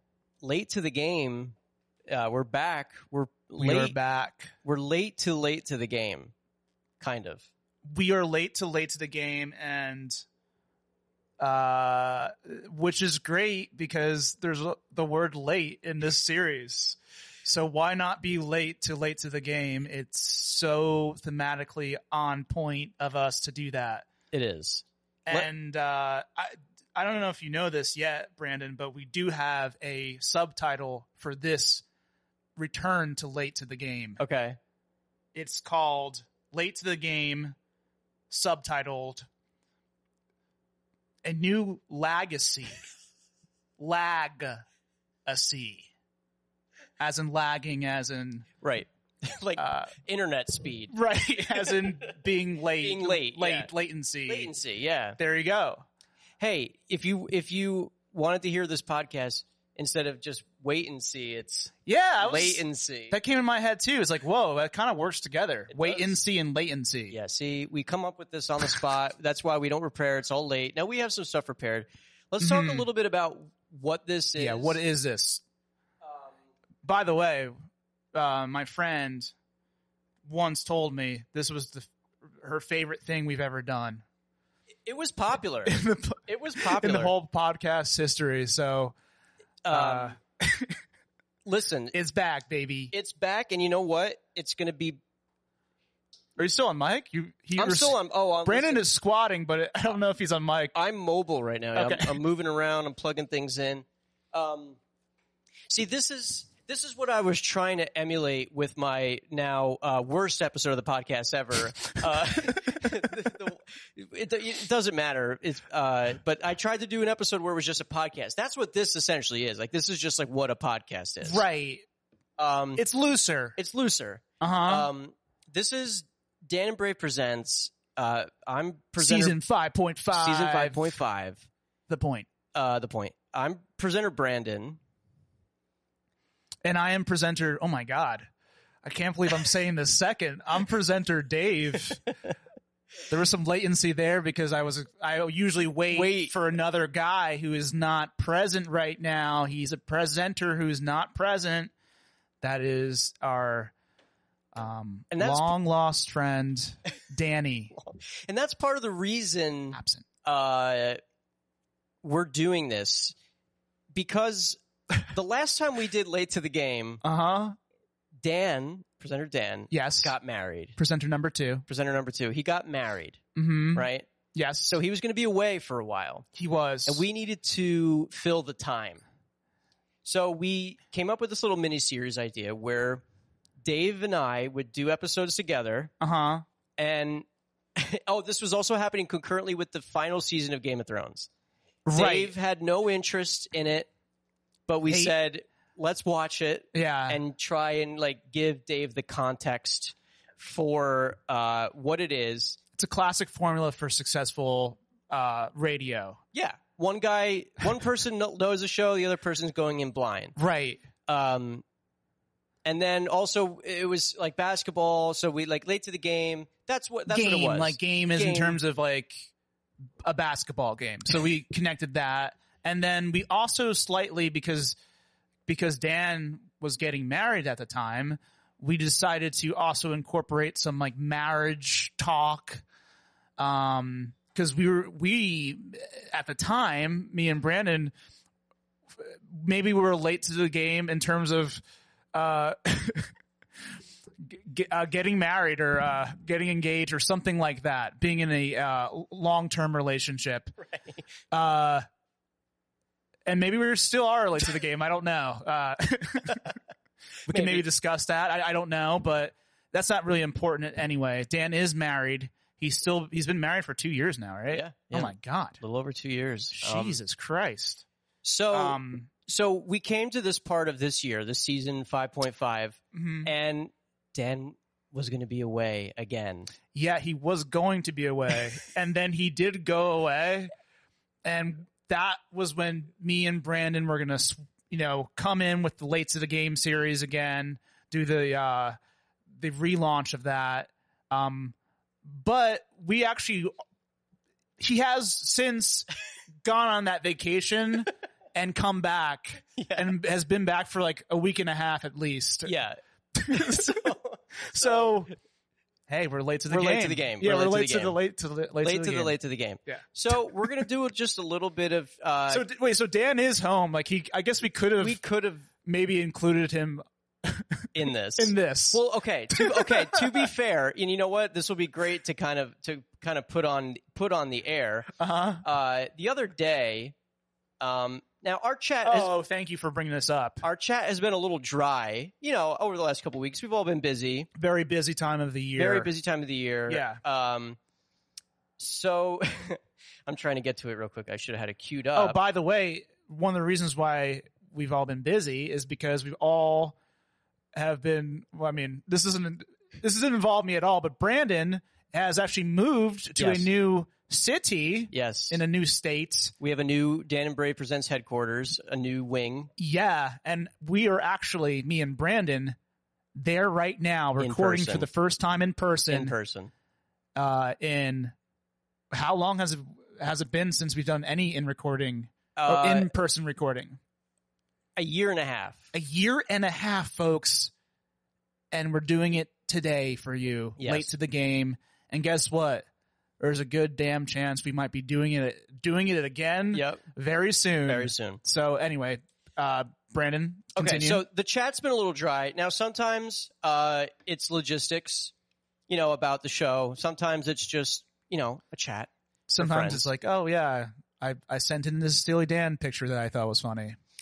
late to the game. Uh, we're back. We're We are late. back. We're late to late to the game, kind of. We are late to late to the game, and uh, which is great because there's the word late in this series. So why not be late to late to the game? It's so thematically on point of us to do that. It is. Let- And uh, I, I don't know if you know this yet, Brandon, but we do have a subtitle for this return to late to the game. Okay. It's called Late to the Game, subtitled A New Legacy. Lag a C. As in lagging, as in Right. like uh, internet speed. right, as in being late, Being late, late yeah. latency. Latency. Yeah. There you go. Hey, if you if you wanted to hear this podcast instead of just wait and see, it's Yeah, I was- latency. That came in my head too. It's like, whoa, that kind of works together. Wait does. and see and latency. Yeah, see, we come up with this on the spot. That's why we don't prepare. It's all late. Now we have some stuff prepared. Let's talk a little bit about what this is. Mm-hmm. Yeah, what is this? By the way, uh, my friend once told me this was the her favorite thing we've ever done it was popular. it was in popular. the whole podcast history. So uh, Um, listen, it's back, baby. it's back, and you know what? It's going to be. Are you still on mic? You, he I'm res- still on. Uh, Oh, I'm, Brandon is squatting, but I don't know if he's on mic. I'm mobile right now. Okay. I'm, I'm moving around. I'm plugging things in. Um, see, this is this is what I was trying to emulate with my now uh, worst episode of the podcast ever. uh, the- the- it, it doesn't matter. It's, uh, but I tried to do an episode where it was just a podcast. That's what this essentially is. Like this is just like what a podcast is. Right. Um, It's looser. it's looser. Uh huh. Um, this is Dan and Brave presents. Uh, I'm presenter Season 5.5. season five point five The point. uh, the point. I'm presenter Brandon. and I am presenter. Oh my god, I can't believe I'm saying this second. I'm presenter Dave. there was some latency there because I was I usually wait, Wait. for another guy who is not present right now. He's a presenter who's not present. That is our um, And that's- long lost friend Danny And that's part of the reason absent. uh, we're doing this because the last time we did Late to the Game, Uh huh. Dan, presenter Dan, Yes. got married. presenter number 2 Presenter number two, he got married, Mm-hmm. right? Yes. So he was going to be away for a while. he was. and we needed to fill the time. So we came up with this little mini series idea where Dave and I would do episodes together. Uh huh. And oh, this was also happening concurrently with the final season of Game of Thrones. Right. Dave had no interest in it, but we Hey. said, let's watch it Yeah. and try and like give Dave the context for uh, what it is. it's a classic formula for successful uh, radio. Yeah. One guy, one person kno- knows the show, the other person's going in blind. Right. Um, and then also it was like basketball, so we like late to the game. That's what that's game, what it was. like game is in Game. terms of like a basketball game. So we connected that. And then we also slightly because because Dan was getting married at the time, we decided to also incorporate some like marriage talk. Um, cause we were, we at the time, me and Brandon, maybe we were late to the game in terms of, uh, g- g- uh, getting married or uh, getting engaged or something like that, being in a uh, long term relationship. Uh, and maybe we still are late to the game. I don't know. Uh, we can maybe Maybe. discuss that. I, I don't know, but that's not really important anyway. Dan is married. He's still he's been married for two years now, right? Yeah, Oh yeah. my god. a little over two years. Um, oh, Jesus Christ. so Um. so we came to this part of this year, this season five point five, mhm. and Dan was going to be away again. yeah, he was going to be away, and then he did go away, and that was when me and Brandon were gonna, s- you know, come in with the late to the game series again, do the uh, the relaunch of that. Um, but we actually, he has since gone on that vacation and come back and has been back for like a week and a half at least. yeah. so, hey, we're late to the We're game. late to the game. Yeah, We're we're late to late the to the game. late to the late, late to the game. late to the game. Yeah. So we're gonna do just a little bit of. Uh, So d- wait, so Dan is home. Like he, I guess we could have we could have maybe included him in this. in this. Well, okay, to, okay. To be fair, and you know what, this will be great to kind of to kind of put on put on the air. uh-huh. Uh, the other day, um, now our chat has, Oh, thank you for bringing this up. our chat has been a little dry. You know, over the last couple weeks, we've all been busy, Very busy time of the year. very busy time of the year. Yeah. Um, so I'm trying to get to it real quick. I should have had it queued up. Oh, by the way, one of the reasons why we've all been busy is because we've all have been. Well, I mean, this isn't this doesn't involve me at all, but Brandon has actually moved to Yes. a new city yes, in a new state. we have a new Dan and Bray presents headquarters, a new wing Yeah, and we are actually me and Brandon there right now In recording for person. the first time in person. in person. Uh, in how long has it has it been since we've done any in recording or Uh, Oh, in person recording? a year and a half. a year and a half, folks, and we're doing it today for you, Yes. late to the game. And guess what? There's a good damn chance we might be doing it doing it again Yep, very soon. very soon. So anyway, uh, Brandon, Okay, continue. so the chat's been a little dry. Now, sometimes uh, it's logistics, you know, about the show. Sometimes it's just, you know, a chat. sometimes friends. it's like, oh yeah, I I sent in this Steely Dan picture that I thought was funny.